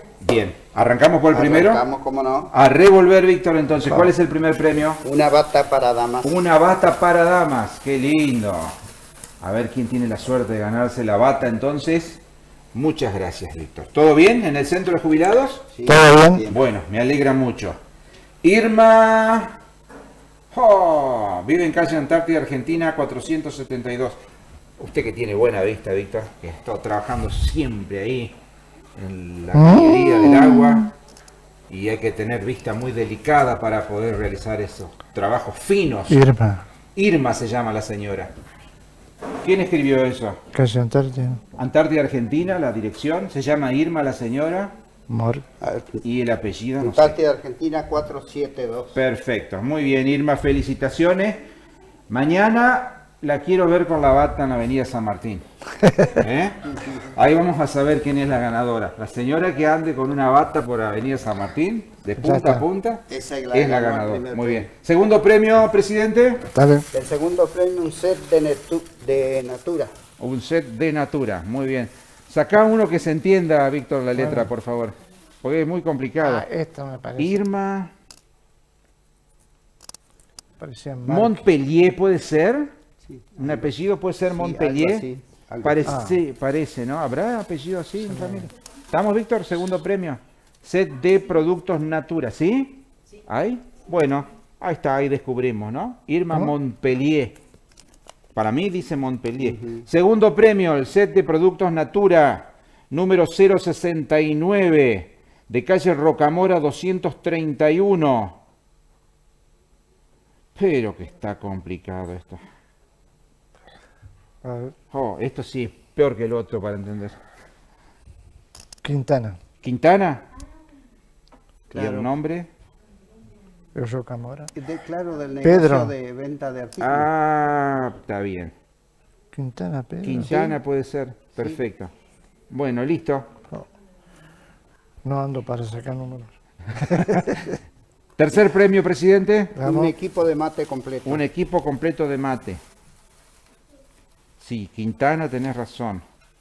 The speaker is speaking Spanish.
Bien, ¿arrancamos por el primero? Arrancamos, cómo no. A revolver, Víctor, entonces, ¿cuál es el primer premio? Una bata para damas. Una bata para damas, qué lindo. A ver quién tiene la suerte de ganarse la bata entonces. Muchas gracias, Víctor. ¿Todo bien en el centro de jubilados? Sí, ¿Todo bien? Bueno, me alegra mucho. Irma. Oh, vive en calle Antártida, Argentina, 472. Usted que tiene buena vista, Víctor, que estado trabajando siempre ahí en la cañería del agua. Y hay que tener vista muy delicada para poder realizar esos trabajos finos. Irma, Irma se llama la señora. ¿Quién escribió eso? calle Antártida, Antártida, Argentina, la dirección. Se llama Irma la señora. Mor. Y el apellido, no sé. Antártida, Argentina, 472. Perfecto, muy bien, Irma, felicitaciones. Mañana la quiero ver con la bata en la Avenida San Martín. ¿Eh? Ahí vamos a saber quién es la ganadora. La señora que ande con una bata por Avenida San Martín, de punta a punta, Esa es es la ganadora. Muy premio. bien. Segundo premio, presidente. El segundo premio, un set de, de Natura. Un set de Natura, muy bien. Sacá uno que se entienda, Víctor, la letra, por favor. Porque es muy complicado. Ah, esta me parece. Irma Montpellier, ¿puede ser? Sí. ¿Un apellido puede ser Sí, Montpellier? algo así, algo parece, sí, parece, ¿no? ¿Habrá apellido así, Ramiro? ¿Estamos, Víctor? Segundo premio. Set de productos Natura, ¿sí? ¿Hay? Bueno, ahí está, ahí descubrimos, ¿no? Irma ¿Cómo? Montpellier. Para mí dice Montpellier. Segundo premio, el set de productos Natura, número 069, de calle Rocamora 231. Pero que está complicado esto. A ver, Oh, esto sí, peor que el otro para entender. Quintana, ¿Quintana? ¿Y Claro. el nombre? De, claro, del negocio Pedro. de venta de artículos. Ah, está bien. Quintana, Pedro. Quintana puede ser. Perfecto. Bueno, listo. No ando para sacar números. Tercer premio, presidente. un equipo de mate completo. Un equipo completo de mate. Sí, Quintana, tenés razón.